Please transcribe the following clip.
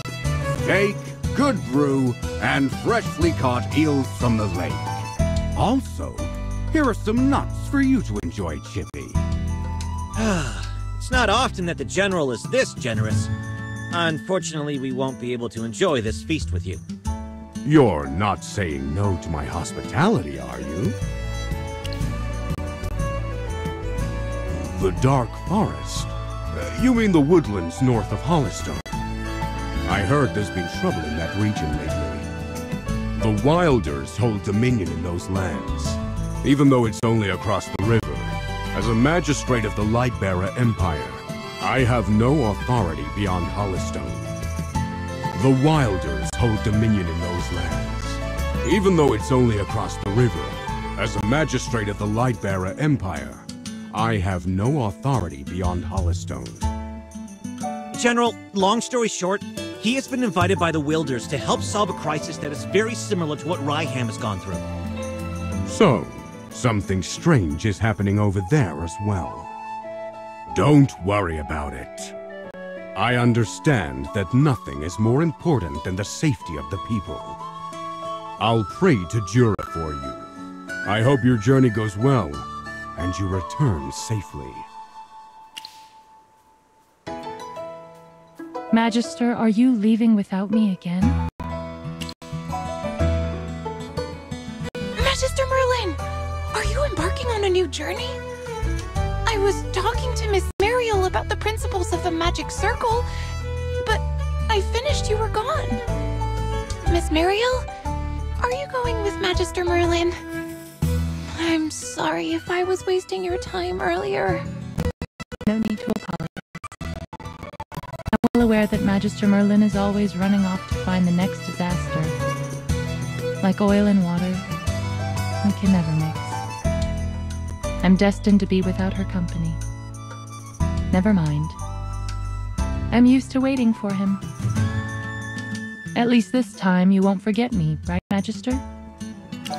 Steak, good brew, and freshly caught eels from the lake. Also, here are some nuts for you to enjoy, Chippy. Ah, it's not often that the General is this generous. Unfortunately, we won't be able to enjoy this feast with you. You're not saying no to my hospitality, are you? The Dark Forest? Uh, you mean the woodlands north of Hollystone? I heard there's been trouble in that region lately. The Wilders hold dominion in those lands, even though it's only across the river. As a magistrate of the Lightbearer Empire, I have no authority beyond Hollystone. The Wilders hold dominion in those lands, even though it's only across the river. As a magistrate of the Lightbearer Empire, I have no authority beyond Hollystone. General, long story short, he has been invited by the Wilders to help solve a crisis that is very similar to what Ryham has gone through. So, something strange is happening over there as well. Don't worry about it. I understand that nothing is more important than the safety of the people. I'll pray to Dura for you. I hope your journey goes well, and you return safely. Magister, are you leaving without me again? Magister Merlin, are you embarking on a new journey? I was talking to Miss Mariel about the principles of the magic circle, but I finished you were gone. Miss Mariel, are you going with Magister Merlin? I'm sorry if I was wasting your time earlier. No need to apologize. I'm well aware that Magister Merlin is always running off to find the next disaster. Like oil and water, We can never mix. I'm destined to be without her company. Never mind. I'm used to waiting for him. At least this time you won't forget me, right, Magister?